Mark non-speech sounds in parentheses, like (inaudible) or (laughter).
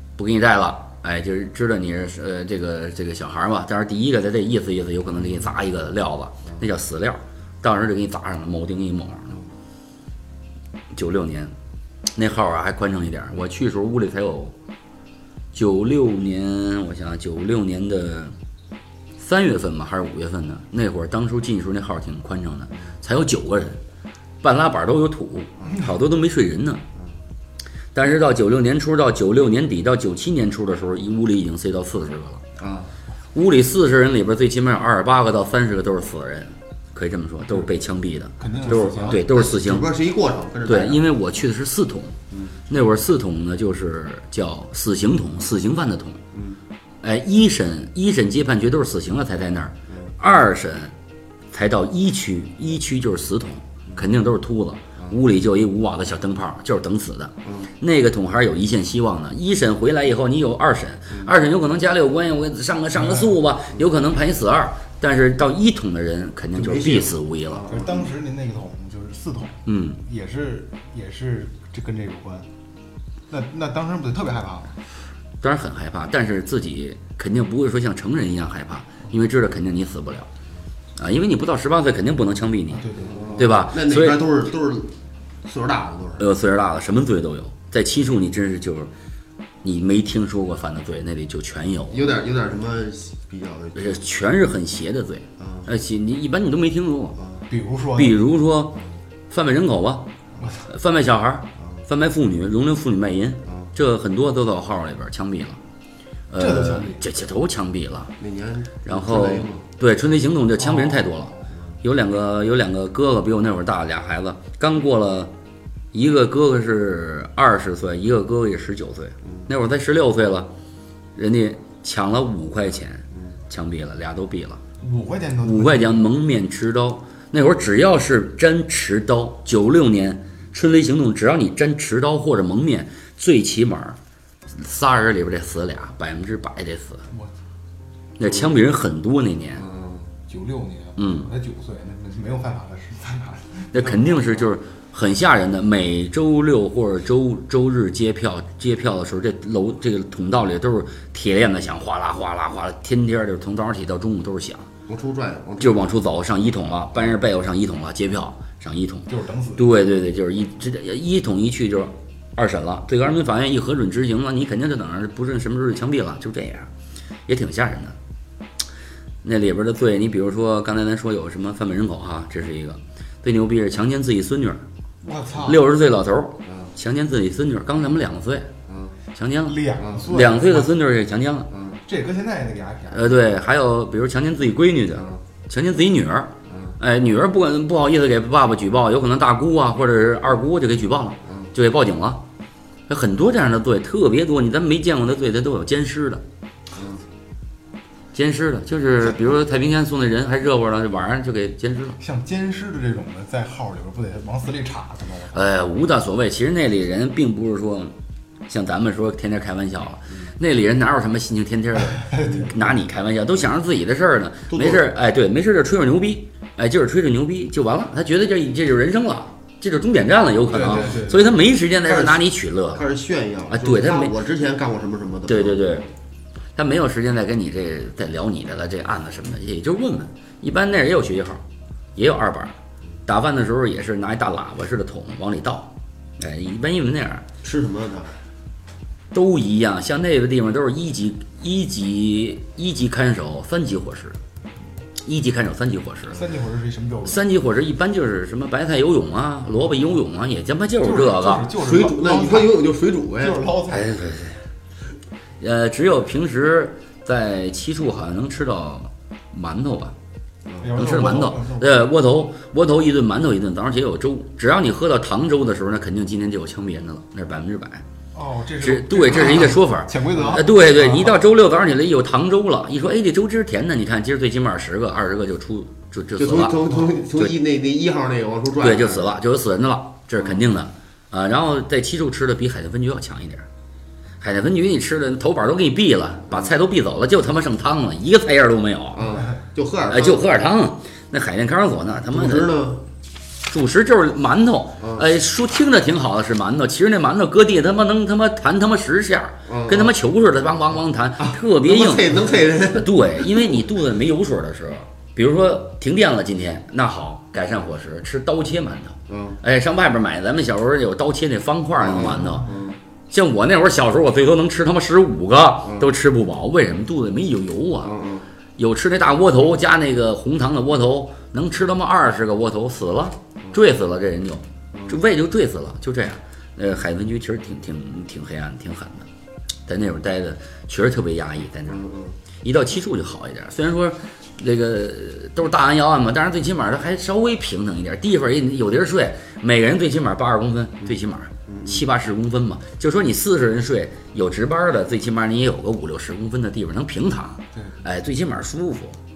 不给你戴了。哎，就是知道你是呃这个这个小孩儿嘛，但是第一个他得意思意思，有可能给你砸一个料子，那叫死料，到时候就给你砸上了，铆钉一铆上了。九六年，那号儿啊还宽敞一点儿，我去的时候屋里才有。九六年，我想啊九六年的三月份吧，还是五月份呢？那会儿当初进去时候那号儿挺宽敞的，才有九个人，半拉板儿都有土，好多都没睡人呢。但是到九六年初到九六年底到九七年初的时候，一屋里已经塞到四十个了。啊，屋里四十人里边，最起码有二十八个到三十个都是死人，可以这么说，都是被枪毙的，肯定是都是死刑对，都是死刑整。个是一过程，跟着对，因为为我去的是四桶，那会儿四桶呢就是叫死刑桶，死刑犯的桶。哎，一审一审阶判决都是死刑了才在那儿，二审才到一区，一区就是死桶，肯定都是秃子。屋里就一五瓦的小灯泡，就是等死的。那个桶还是有一线希望的。一审回来以后，你有二审，二审有可能家里有关系，我上个上个诉吧，有可能判你死二。但是到一桶的人，肯定就是必死无疑了。可是当时您那个桶就是四桶，嗯，也是也是这跟这有关。那那当时不得特别害怕吗？当然很害怕，但是自己肯定不会说像成人一样害怕，因为知道肯定你死不了，啊，因为你不到十八岁肯定不能枪毙你，对对对，对吧？那那所以边都是都是岁数大的都是，呃岁数大了，什么罪都有，在七处你真是就是你没听说过犯的罪，那里就全有，有点有点什么比较而的且全是很邪的罪，啊而且你一般你都没听说过，比如说，比如说贩卖人口吧，贩卖小孩儿，贩卖妇女，容留妇女卖淫，这很多都到号里边儿枪毙了，嗯这都枪呃毙，这这都枪毙了。那年春然后雷嘛对春雷行动这枪毙人太多了，有两个有两个哥哥比我那会儿大俩孩子，刚过了一个哥哥是二十岁，一个哥哥也十九岁，那会儿才十六岁了，人家抢了五块钱，枪毙了，俩都毙了，五块钱都五块钱蒙面持刀，那会儿只要是沾持刀，九六年春雷行动，只要你沾持刀或者蒙面，最起码仨人里边得死俩，百分之百得死我操。那枪毙人很多那年，九六年，嗯，我才九岁，那那没有犯法的事，犯法的 (laughs) 那肯定是就是很吓人的。每周六或者周周日接票，接票的时候，这楼这个通道里都是铁链子响，哗啦哗啦哗啦，天天就是从早上起到中午都是响，往出转，往出就是往出走上一桶了，半日背后上一桶了，接票上一桶。就是等死。对对对，就是一这一桶一去就是二审了，最高人民法院一核准执行了，你肯定就等着不是什么时候就枪毙了，就这样，也挺吓人的。那里边的罪，你比如说刚才咱说有什么贩卖人口哈、这是一个最牛逼是强奸自己孙女儿，我操，六十岁老头儿嗯强奸自己孙女儿，刚咱们两岁嗯强奸了，两岁，啊两岁的孙女儿也强奸了。嗯这搁现在那个 IP 呃，对，还有比如强奸自己闺女的，嗯强奸自己女儿嗯，哎，女儿不管不好意思给爸爸举报，有可能大姑啊或者是二姑就给举报了嗯，就给报警了。哎很多这样的罪特别多，你咱没见过的罪，它都有奸尸的嗯，奸尸的，就是比如说太平间送的人还热乎了，晚上就给奸尸了。像奸尸的这种的，在号里边不得往死里插他吗？呃，无大所谓。其实那里人并不是说像咱们说天天开玩笑了，嗯那里人哪有什么心情 (laughs) 天天的拿你开玩笑，都想着自己的事儿呢。都没事儿，哎，对，没事儿就吹吹牛逼，哎，就是吹吹牛逼就完了。他觉得这这就是人生了，这就是终点站了，有可能对对对，对所以他没时间在这儿拿你取乐。嗯开始炫耀啊就是对他看没我之前干过什么什么的，嗯对对对，他没有时间再跟你这再聊你的了，这案子什么的，也就问问。一般那儿也有学习号，也有二板儿，打饭的时候也是拿一大喇叭似的桶往里倒，哎，一般因为那样。吃什么的都一样，像那个地方都是一级、一级、一级看守，三级伙食，一级看守，三级伙食。三级火是一什么咒术？三级伙食一般就是什么白菜游泳啊、萝卜游泳啊，也他妈就是就是这个。就是水煮，那你说有游泳就水煮呗就，是捞哎，菜，对对对，呃，只有平时在七处好像能吃到馒头吧，要能不吃嗯馒头，呃，窝头，窝头一顿，馒头一顿，早上起来有粥。只要你喝到糖粥的时候，那肯定今天就有枪毙人的了，那是百分之百。哦，这这是对，这是一个说法。潜规则啊，。对对，你一到周六早上起来有糖粥了，一说哎这粥汁儿甜的，你看今儿最起码十个二十个就出就就就死从了，从从从对一那那一号那个往出转，对，就死了，就有死人的了，这是肯定的啊。然后在七处吃的比海淀分局要强一点儿，海淀分局你吃的头板都给你毙了，把菜都毙走了，就他妈剩汤了，一个菜叶儿都没有，啊，就喝点哎，汤，就喝点汤。那海淀看守所那他妈主食的呢，主食就是馒头嗯，哎，说听着挺好的是馒头，其实那馒头搁地他妈能他妈弹他妈十下儿嗯，跟他妈球似的，梆梆梆弹，啊特别硬能。配能配 (laughs) 人，对，因为你肚子没油水的时候，比如说停电了，今天那好，改善伙食，吃刀切馒头。嗯，哎，上外边买，咱们小时候有刀切那方块儿那个馒头。嗯像我那会儿小时候，我最多能吃他妈十五个嗯都吃不饱，为什么肚子没有油啊？嗯嗯，有吃那大窝头加那个红糖的窝头，能吃他妈二十个窝头，死了，嗯坠死了，这人就，这胃就坠死了，就这样。呃，海淀分局其实挺挺挺黑暗，挺狠的，在那会儿待的确实特别压抑，嗯在那儿。一到七处就好一点。虽然说这个都是大案要案嘛，但是最起码它还稍微平整一点，地方也有地儿睡，每个人最起码八十公分，最起码七八十公分嘛。就说你四十人睡，有值班的，最起码你也有个五六十公分的地方能平躺，对，哎，最起码舒服。